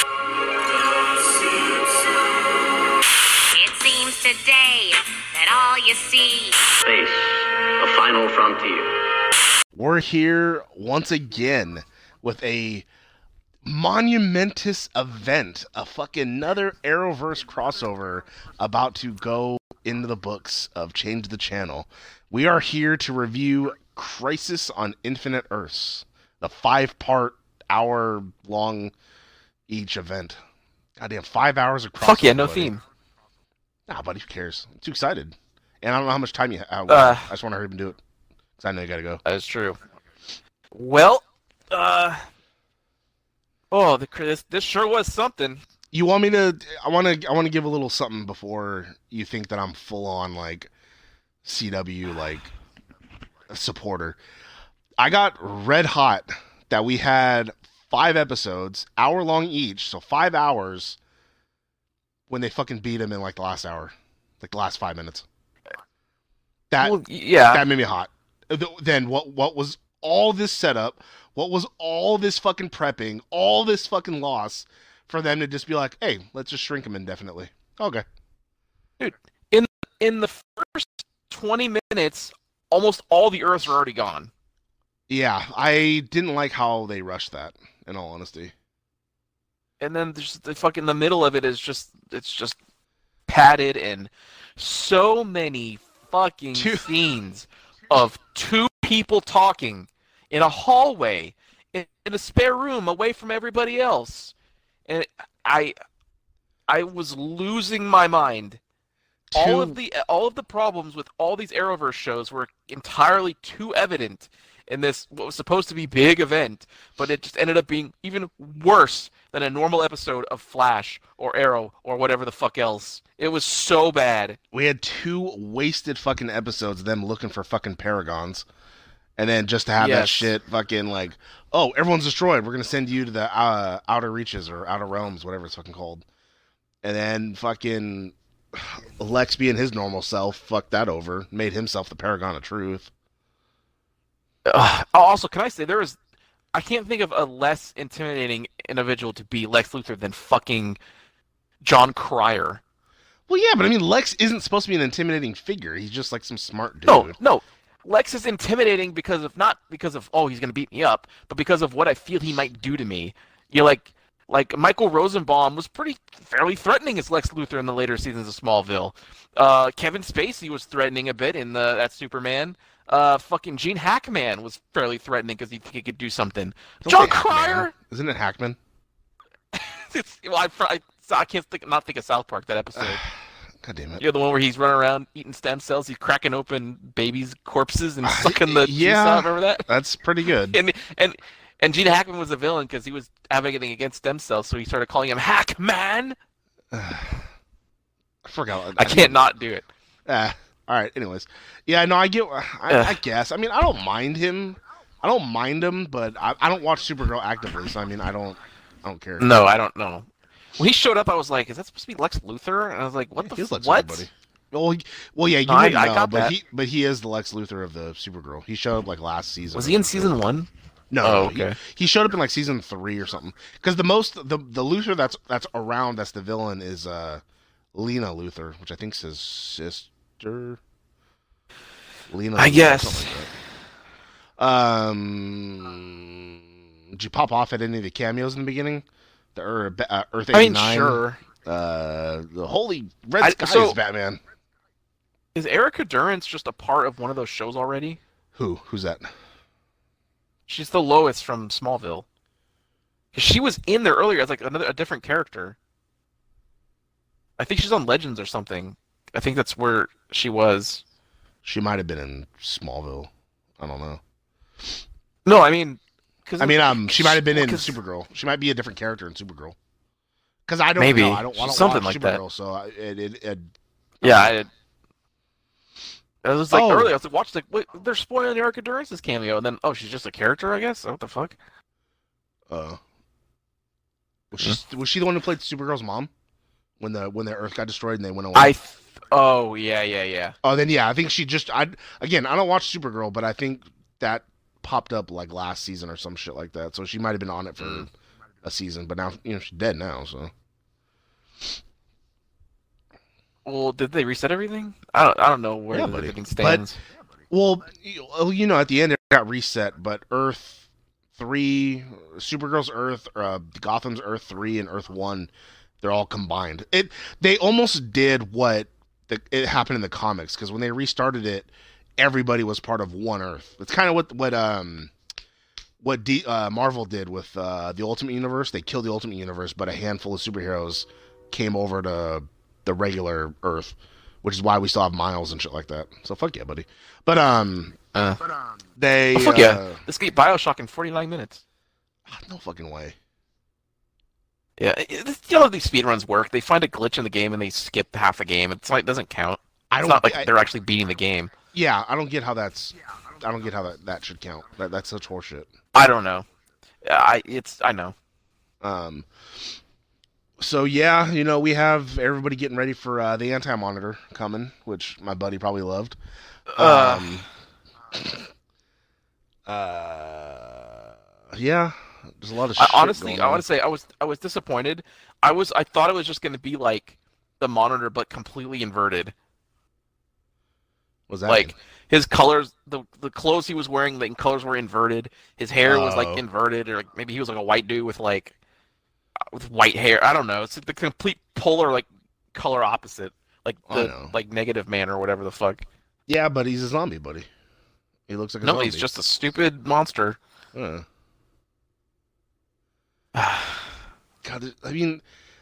It seems today that all you see Space, the final frontier. We're here once again with a monumentous event, a fucking another Arrowverse crossover about to go into the books of Change the Channel. We are here to review Crisis on Infinite Earths, the five part, hour long each event. Goddamn, five hours of crossover. Fuck yeah, no buddy. theme. Nah, buddy, who cares? I'm too excited. And I don't know how much time you have. Uh. I just want to hurry up and do it. Because I know you gotta go. That is true. Well, uh, oh, the, this this sure was something. You want me to? I want to. I want to give a little something before you think that I'm full on like CW like a supporter. I got red hot that we had five episodes, hour long each, so five hours. When they fucking beat him in like the last hour, like the last five minutes. That well, yeah, that made me hot. Uh, then what? What was all this setup? What was all this fucking prepping? All this fucking loss for them to just be like, "Hey, let's just shrink him indefinitely." Okay. Dude, in in the first twenty minutes, almost all the Earths are already gone. Yeah, I didn't like how they rushed that. In all honesty, and then there's the fucking the middle of it is just it's just padded and so many fucking Two- scenes of two people talking in a hallway in, in a spare room away from everybody else and i i was losing my mind. All of the all of the problems with all these arrowverse shows were entirely too evident in this what was supposed to be big event but it just ended up being even worse than a normal episode of flash or arrow or whatever the fuck else. It was so bad. We had two wasted fucking episodes of them looking for fucking paragons, and then just to have that shit fucking like, oh, everyone's destroyed. We're gonna send you to the uh, outer reaches or outer realms, whatever it's fucking called, and then fucking Lex being his normal self fucked that over, made himself the paragon of truth. Ugh. also can i say there is i can't think of a less intimidating individual to be lex luthor than fucking Jon Cryer Well, yeah, but I mean, Lex isn't supposed to be an intimidating figure. He's just like some smart dude. No, no. Lex is intimidating because of not because of oh he's gonna beat me up, but because of what I feel he might do to me. You know, like like Michael Rosenbaum was pretty fairly threatening as Lex Luthor in the later seasons of Smallville. Uh, Kevin Spacey was threatening a bit in the that Superman. Uh, fucking Gene Hackman was fairly threatening because he think he could do something. Don't John Hackman. Cryer. Isn't it Hackman? It's, well, I, I, I can't think not think of South Park that episode. God damn it. You're the one where he's running around eating stem cells, he's cracking open babies' corpses and sucking the yeah. out. Remember that? That's pretty good. And and and Gene Hackman was a villain because he was advocating against stem cells, so he started calling him Hackman. I forgot. I can't not do it. Ah, all right. Anyways, yeah, no, I get. I, I guess. I mean, I don't mind him. I don't mind him, but I, I don't watch Supergirl actively, so I mean, I don't. I don't care. No, I don't know. When he showed up, I was like, "Is that supposed to be Lex Luthor?" And I was like, "What the f- Lex what?" Luthor. Well, well, yeah, you No, I- wouldn't I know, got but that. he, but he is the Lex Luthor of the Supergirl. He showed up like last season. Was he in season one? No, Oh, no, he- okay. He, showed up in like season three or something. Because the most the the Luthor that's that's around that's the villain is uh Lena Luthor, which I think's his sister. Lena, I Luthor, guess. like. Um, did you pop off at any of the cameos in the beginning? The Earth, uh, Earth I mean, nine. sure. Uh, the Holy Red I- Skies so- Batman. Is Erica Durance just a part of one of those shows already? Who? Who's that? She's the Lois from Smallville. She was in there earlier as like another a different character. I think she's on Legends or something. I think that's where she was. She might have been in Smallville. I don't know. No, I mean, I mean, um, she might have been in Supergirl. She might be a different character in Supergirl. Because I don't Maybe. know. I don't, I don't Something watch like that. Supergirl, so I, it, it, it, Yeah, I, I was like Oh. earlier. I was like, watch like, wait, they're spoiling Erica Durance's cameo, and then oh, she's just a character, I guess. What the fuck? uh, was she was she the one who played Supergirl's mom? when the when the Earth got destroyed and they went away. I. Th- oh yeah, yeah, yeah. Oh, then yeah, I think she just I again I don't watch Supergirl, but I think that popped up like last season or some shit like that. So she might have been on it for Mm. a season, but now you know she's dead now. So Well, did they reset everything? I don't. I don't know where Yeah, everything stands. well, you well, you know at the end it got reset, but Earth three, Supergirl's Earth, uh, Gotham's Earth three, and Earth one, they're all combined. It they almost did what the, it happened in the comics because when they restarted it, everybody was part of one Earth. It's kind of what what um what D, uh, Marvel did with uh, the Ultimate Universe. They killed the Ultimate Universe, but a handful of superheroes came over to the regular Earth, which is why we still have Miles and shit like that. So fuck yeah, buddy. But um, Uh, they oh, fuck uh, yeah! This game Bioshock in 49 minutes. no fucking way. Yeah, it, it, you know how these speedruns work. They find a glitch in the game and they skip half the game. It's like it doesn't count. I It's don't not like I- they're actually beating the game. Yeah, I don't get how that's. I don't get how that, that should count. That that's such horseshit. I don't know. I it's I know. Um. So yeah, you know we have everybody getting ready for uh, the anti monitor coming, which my buddy probably loved. Uh, Um. Uh. Yeah, there's a lot of. I, shit honestly, going I want to say I was I was disappointed. I was I thought it was just going to be like the monitor, but completely inverted. Was that like mean? his colors, the the clothes he was wearing, the colors were inverted. His hair was like Oh. inverted, or like, maybe he was like a white dude with like uh, with white hair. I don't know. It's the complete polar like color opposite, like I the know. like negative man or whatever the fuck. Yeah, but he's a zombie, buddy. He looks like a No, zombie. he's just a stupid monster. Uh. God, it- I mean,